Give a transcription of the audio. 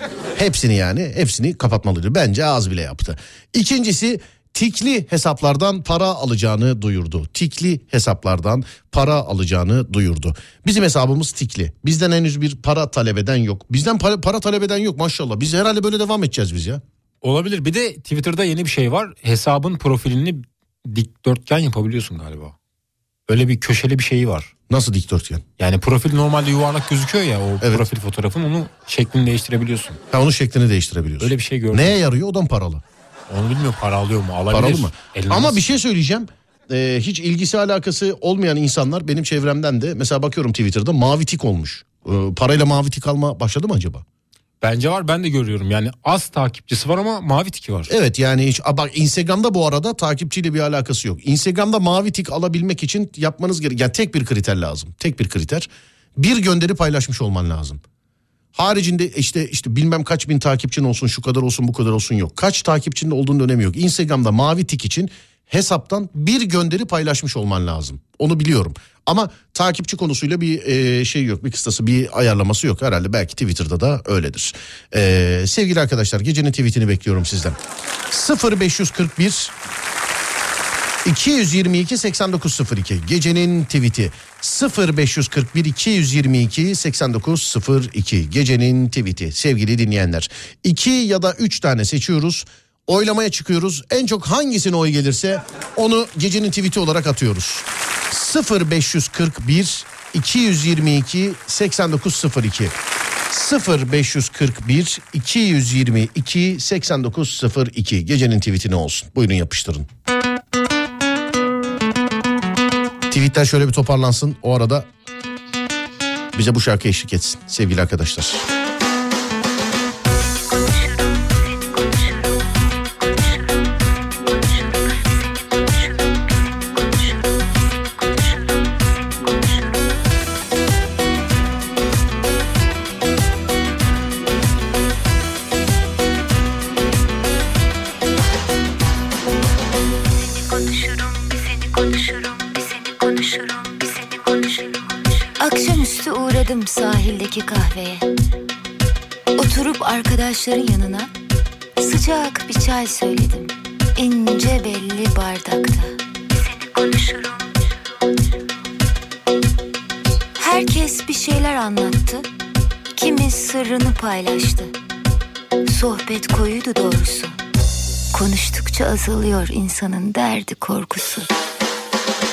Hepsini yani hepsini kapatmalıydı. Bence az bile yaptı. İkincisi tikli hesaplardan para alacağını duyurdu. Tikli hesaplardan para alacağını duyurdu. Bizim hesabımız tikli. Bizden henüz bir para talep eden yok. Bizden para, para talep eden yok maşallah. Biz herhalde böyle devam edeceğiz biz ya. Olabilir. Bir de Twitter'da yeni bir şey var. Hesabın profilini dikdörtgen yapabiliyorsun galiba. Öyle bir köşeli bir şeyi var. Nasıl dikdörtgen? Yani profil normalde yuvarlak gözüküyor ya o Evet. profil fotoğrafın onu şeklini değiştirebiliyorsun. Ha onun şeklini değiştirebiliyorsun. Öyle bir şey gördüm. Neye yarıyor o da mı paralı? Onu bilmiyorum para alıyor mu alabilir. Paralı mı? Elinde Ama nasıl- bir şey söyleyeceğim. Ee, hiç ilgisi alakası olmayan insanlar benim çevremden de mesela bakıyorum Twitter'da mavi tik olmuş. Ee, parayla mavi tik alma başladı mı acaba? Bence var ben de görüyorum yani az takipçisi var ama mavi tiki var. Evet yani hiç a, bak Instagram'da bu arada takipçiyle bir alakası yok. Instagram'da mavi tik alabilmek için yapmanız gereken yani tek bir kriter lazım. Tek bir kriter. Bir gönderi paylaşmış olman lazım. Haricinde işte işte bilmem kaç bin takipçin olsun şu kadar olsun bu kadar olsun yok. Kaç takipçinin olduğunun önemi yok. Instagram'da mavi tik için hesaptan bir gönderi paylaşmış olman lazım. Onu biliyorum. Ama takipçi konusuyla bir e, şey yok bir kıstası bir ayarlaması yok. Herhalde belki Twitter'da da öyledir. E, sevgili arkadaşlar gecenin tweetini bekliyorum sizden. 0541 222 8902 gecenin tweet'i 0541 222 8902 gecenin tweet'i sevgili dinleyenler 2 ya da 3 tane seçiyoruz oylamaya çıkıyoruz en çok hangisine oy gelirse onu gecenin tweet'i olarak atıyoruz 0541 222 8902 0541 222 8902 gecenin tweet'ini olsun buyurun yapıştırın Tweetler şöyle bir toparlansın. O arada bize bu şarkı eşlik etsin sevgili arkadaşlar. Akşamüstü uğradım sahildeki kahveye. Oturup arkadaşların yanına sıcak bir çay söyledim. İnce belli bardakta. Herkes bir şeyler anlattı. Kimi sırrını paylaştı. Sohbet koyuydu doğrusu. Konuştukça azalıyor insanın derdi korkusu.